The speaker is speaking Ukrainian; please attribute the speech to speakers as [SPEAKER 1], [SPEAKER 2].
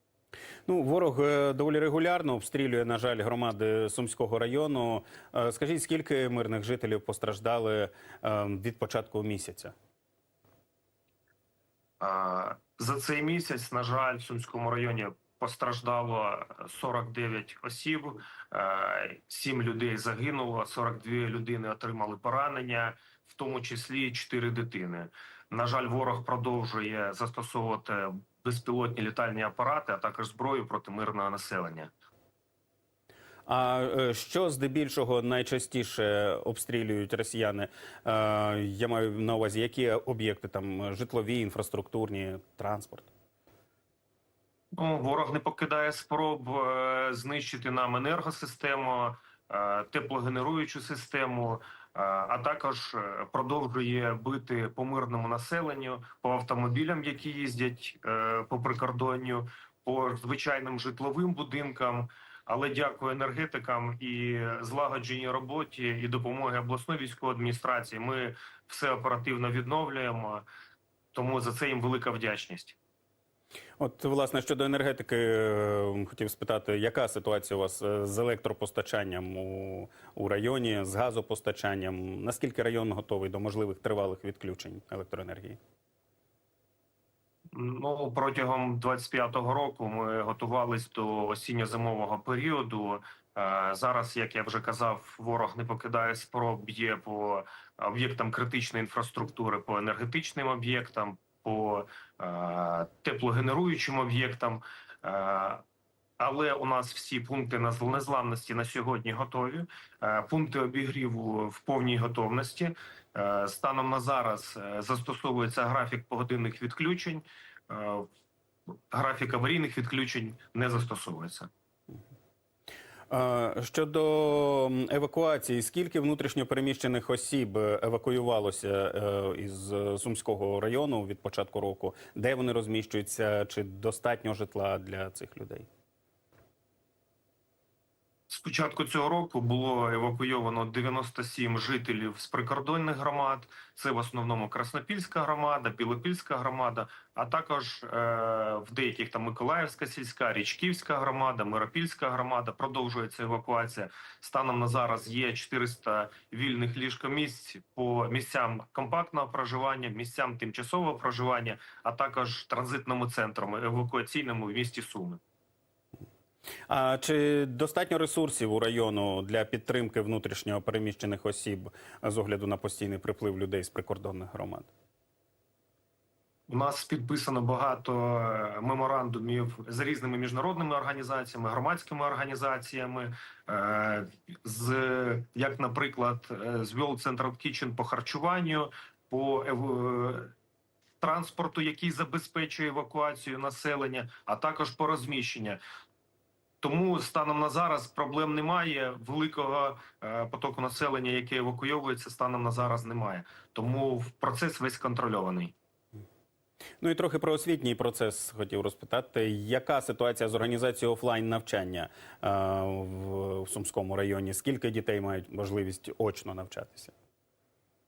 [SPEAKER 1] Ну, ворог е, доволі регулярно обстрілює, на жаль, громади Сумського району. Е, Скажіть, скільки мирних жителів постраждали е, від початку місяця?
[SPEAKER 2] Е, За цей місяць, на жаль, в Сумському районі постраждало 49 осіб, 7 людей загинуло, 42 людини отримали поранення, в тому числі 4 дитини. На жаль, ворог продовжує застосовувати безпілотні літальні апарати, а також зброю проти мирного населення.
[SPEAKER 1] А е, що здебільшого найчастіше обстрілюють росіяни? Я маю на увазі, які об'єкти там житлові, інфраструктурні, транспорт?
[SPEAKER 2] Ну, ворог не покидає спроб е, знищити нам енергосистему, е, теплогенеруючу систему, а також продовжує бити по мирному населенню, по автомобілям, які їздять по прикордонню, по звичайним житловим будинкам. Але дякую енергетикам і злагодженій роботі і допомоги обласної військової адміністрації. Ми все оперативно відновлюємо. Тому за це їм велика вдячність.
[SPEAKER 1] От, власне, щодо енергетики, е, хотів спитати, яка ситуація у вас е, з електропостачанням у, у районі, з газопостачанням? Наскільки район готовий до можливих тривалих відключень електроенергії?
[SPEAKER 2] Ну протягом 25-го року ми готувались до осінньо-зимового періоду. Е, Зараз, як я вже казав, ворог не покидає спроб б'є по об'єктам критичної інфраструктури, по енергетичним об'єктам, по е, теплогенеруючим об'єктам. Е, Але у нас всі пункти незламності на сьогодні готові. Пункти обігріву в повній готовності. Станом на зараз застосовується графік погодинних відключень. Е, Графік аварійних відключень не застосовується.
[SPEAKER 1] Е, Щодо евакуації, скільки внутрішньопереміщених осіб е, евакуювалося із Сумського району від початку року? Де вони розміщуються? Чи достатньо житла для цих людей?
[SPEAKER 2] Початку цього року було евакуйовано 97 жителів з прикордонних громад. Це в основному Краснопільська громада, Білопільська громада, а також е, в деяких там Миколаївська сільська, Річківська громада, Миропільська громада. Продовжується евакуація. Станом на зараз є 400 вільних ліжкомісць по місцям компактного проживання, місцям тимчасового проживання, а також транзитному центру евакуаційному в місті Суми.
[SPEAKER 1] А чи достатньо ресурсів у району для підтримки внутрішньо переміщених осіб з огляду на постійний приплив людей з прикордонних громад?
[SPEAKER 2] У нас підписано багато е, меморандумів з різними міжнародними організаціями, громадськими організаціями, е, з як, наприклад, е, з World Central Kitchen по харчуванню, по транспорту, який забезпечує евакуацію населення, а також по розміщення. Тому станом на зараз проблем немає. Великого е, потоку населення, яке евакуйовується, станом на зараз немає. Тому процес весь контрольований.
[SPEAKER 1] Ну і трохи про освітній процес хотів розпитати. Яка ситуація з організацією офлайн навчання е, в, Сумському районі? Скільки дітей мають можливість очно навчатися?